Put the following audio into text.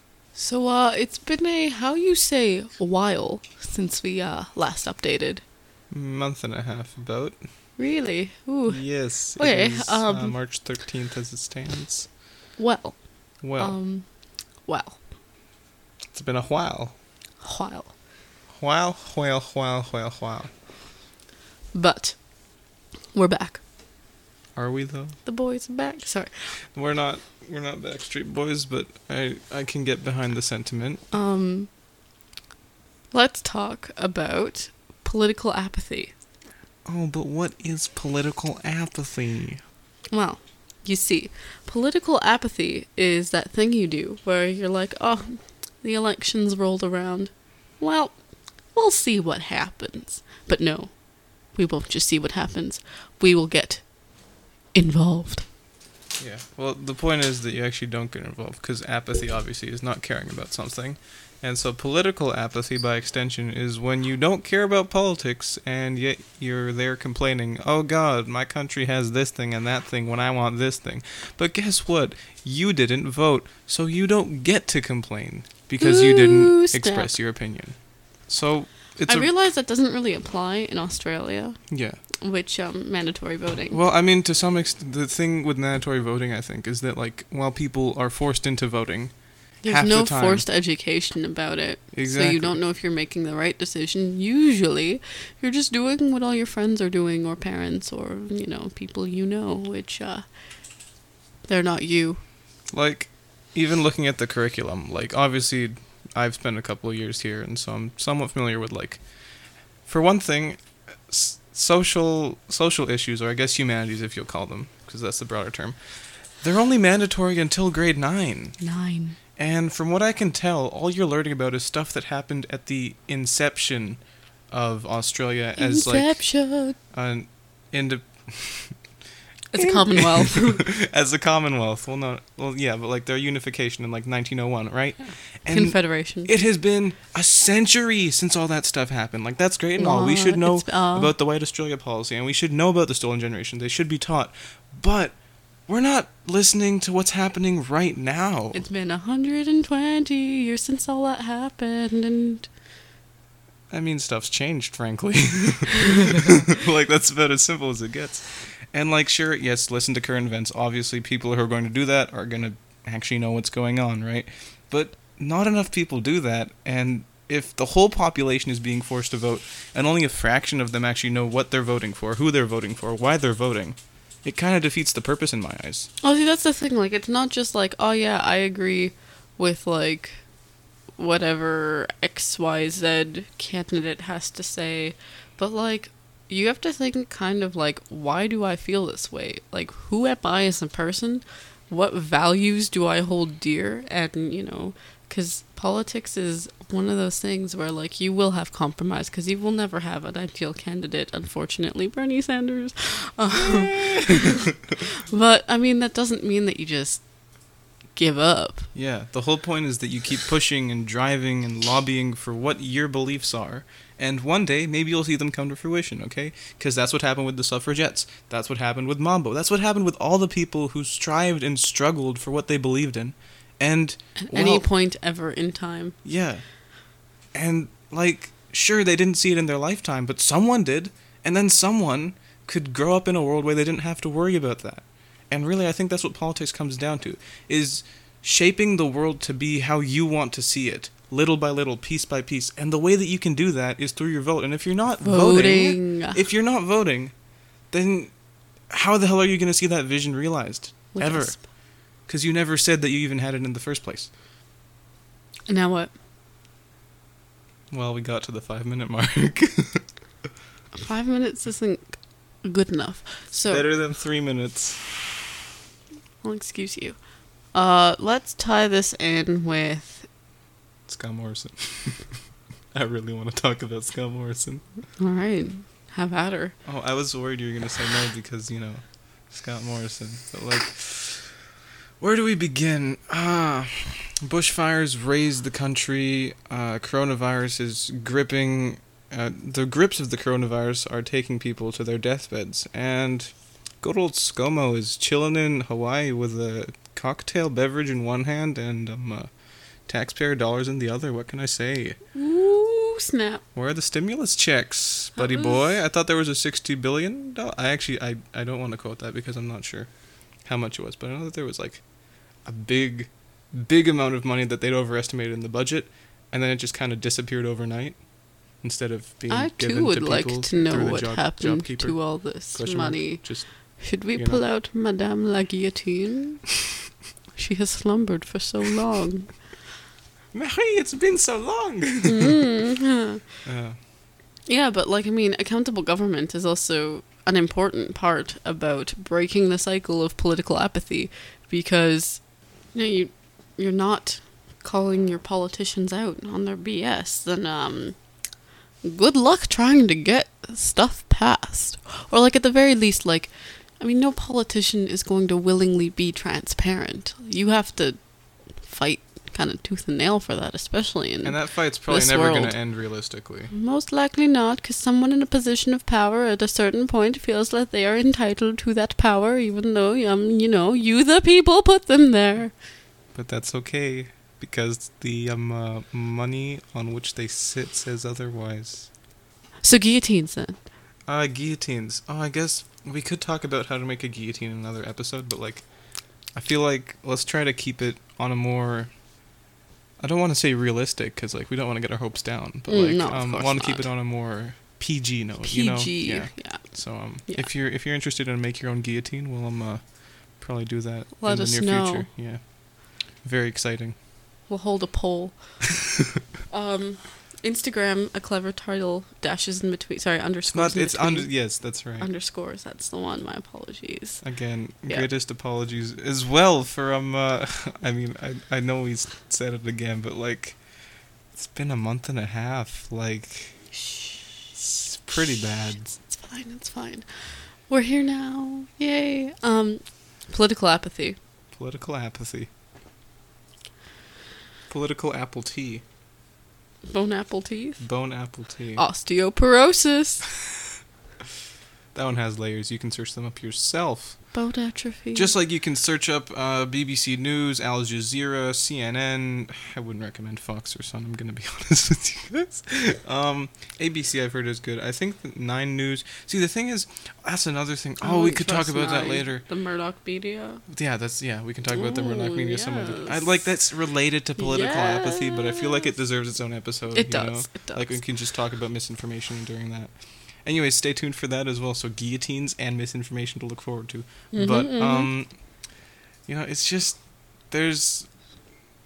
So, uh, it's been a, how you say, a while since we, uh, last updated. Month and a half about. Really? Ooh. Yes. Okay, is, uh, um, March 13th as it stands. Well. Well, Um, well. it's been a while. While. While, while, while, while, while. But, we're back. Are we though? The boys are back. Sorry. We're not. We're not Backstreet Boys, but I I can get behind the sentiment. Um, let's talk about political apathy. Oh, but what is political apathy? Well, you see, political apathy is that thing you do where you're like, oh, the elections rolled around. Well, we'll see what happens. But no, we won't just see what happens. We will get involved. Yeah. Well, the point is that you actually don't get involved because apathy obviously is not caring about something. And so political apathy by extension is when you don't care about politics and yet you're there complaining, "Oh god, my country has this thing and that thing when I want this thing." But guess what? You didn't vote, so you don't get to complain because you didn't snap. express your opinion. So it's I a realize that doesn't really apply in Australia, yeah. Which um, mandatory voting. Well, I mean, to some extent, the thing with mandatory voting, I think, is that like while people are forced into voting, There's no the forced education about it. Exactly. So you don't know if you're making the right decision. Usually, you're just doing what all your friends are doing, or parents, or, you know, people you know, which, uh, they're not you. like even looking at the curriculum, like obviously I've spent a couple of years here, and so I'm somewhat familiar with like, for one thing, s- social social issues, or I guess humanities, if you'll call them, because that's the broader term. They're only mandatory until grade nine. Nine. And from what I can tell, all you're learning about is stuff that happened at the inception of Australia as like Inception. an ind- it's a commonwealth. as a commonwealth. Well, no, well, yeah, but like their unification in like 1901, right? And Confederation. it has been a century since all that stuff happened. Like that's great and all. We should know uh, about the White Australia policy, and we should know about the stolen generation. They should be taught, but we're not listening to what's happening right now. It's been 120 years since all that happened, and I mean, stuff's changed, frankly. like, that's about as simple as it gets. And, like, sure, yes, listen to current events. Obviously, people who are going to do that are going to actually know what's going on, right? But not enough people do that. And if the whole population is being forced to vote, and only a fraction of them actually know what they're voting for, who they're voting for, why they're voting, it kind of defeats the purpose in my eyes. Oh, see, that's the thing. Like, it's not just like, oh yeah, I agree with like whatever X Y Z candidate has to say, but like, you have to think kind of like, why do I feel this way? Like, who am I as a person? What values do I hold dear? And you know, because politics is one of those things where like you will have compromise because you will never have an ideal candidate. Unfortunately, Bernie Sanders. Um, but I mean, that doesn't mean that you just give up. Yeah, the whole point is that you keep pushing and driving and lobbying for what your beliefs are, and one day maybe you'll see them come to fruition, okay? Because that's what happened with the suffragettes. That's what happened with Mabo. That's what happened with all the people who strived and struggled for what they believed in. And, At any point ever in time. yeah. And, like, sure, they didn't see it in their lifetime, but someone did, and then someone could grow up in a world where they didn't have to worry about that. And really, I think that's what politics comes down to, is shaping the world to be how you want to see it, little by little, piece by piece. And the way that you can do that is through your vote. And if you're not voting, Voting. if you're not voting, then how the hell are you going to see that vision realized? Ever. Because you never said that you even had it in the first place. And now what? Well, we got to the five minute mark. Five minutes isn't good enough. So, Better than three minutes. I'll excuse you. Uh, let's tie this in with. Scott Morrison. I really want to talk about Scott Morrison. All right, have at her. Oh, I was worried you were gonna say no because you know Scott Morrison. But like, where do we begin? Ah, bushfires razed the country. Uh, coronavirus is gripping. Uh, the grips of the coronavirus are taking people to their deathbeds, and good old ScoMo is chilling in Hawaii with a cocktail beverage in one hand and um, uh, taxpayer dollars in the other. What can I say? Ooh, snap. Where are the stimulus checks, buddy boy? I thought there was a sixty billion. doll- I actually, I, I don't want to quote that because I'm not sure how much it was, but I know that there was like a big, big amount of money that they'd overestimated in the budget, and then it just kind of disappeared overnight instead of being I given too would to like people to know what job, happened JobKeeper. to all this Question money. Just Should we pull know. out Madame la Guillotine? she has slumbered for so long. Marie, it's been so long. Mm. uh, Yeah, but like I mean, accountable government is also an important part about breaking the cycle of political apathy because you know you you're not calling your politicians out on their BS, then um good luck trying to get stuff passed. Or like at the very least like I mean no politician is going to willingly be transparent. You have to fight kind of tooth and nail for that, especially in and that fight's probably This never going to end realistically. most likely not, because someone in a position of power at a certain point feels that they are entitled to that power, even though, um, you know, you the people put them there. But that's okay because the um, uh, money on which they sit says otherwise. So guillotines then. Uh, guillotines. Oh, I guess we could talk about how to make a guillotine in another episode, but like, I feel like let's try to keep it on a more. I don't want to say realistic because like we don't want to get our hopes down, but Mm, like no, um, I want to keep it on a more PG note. PG. You know? Yeah. yeah. So um, Yeah. if you're if you're interested in make your own guillotine, we'll um uh, probably do that Let in the near know. future. Yeah. Very exciting. We'll hold a poll. um, Instagram, a clever title, dashes in between. Sorry, It's underscores not. It's between. under. Yes, that's right. Underscores, that's the one. My apologies. Again, Yeah. greatest apologies as well for um. Uh, I mean, I I know he's said it again, but like, it's been a month and a half. Like, it's pretty bad. It's fine, it's fine. We're here now. Yay. Um, political apathy. Political apathy. Political apple tea. Bone apple teeth. Bone apple tea. Osteoporosis. That one has layers. You can search them up yourself. Bone atrophy. Just like you can search up uh, BBC News, Al Jazeera, CNN. I wouldn't recommend Fox or Sun. I'm gonna be honest with you guys. Um, ABC I've heard is good. I think the Nine News. See, the thing is, that's another thing. Oh, we could talk trust about that later. The Murdoch media. Yeah, that's yeah. We can talk about the Murdoch Ooh, media. Some of it. I like that's related to political apathy, but I feel like it deserves its own episode. It you does. know? It does. Like we can just talk about misinformation during that. Anyways, stay tuned for that as well. So guillotines and misinformation to look forward to. Mhm, but mhm. um, you know, it's just there's,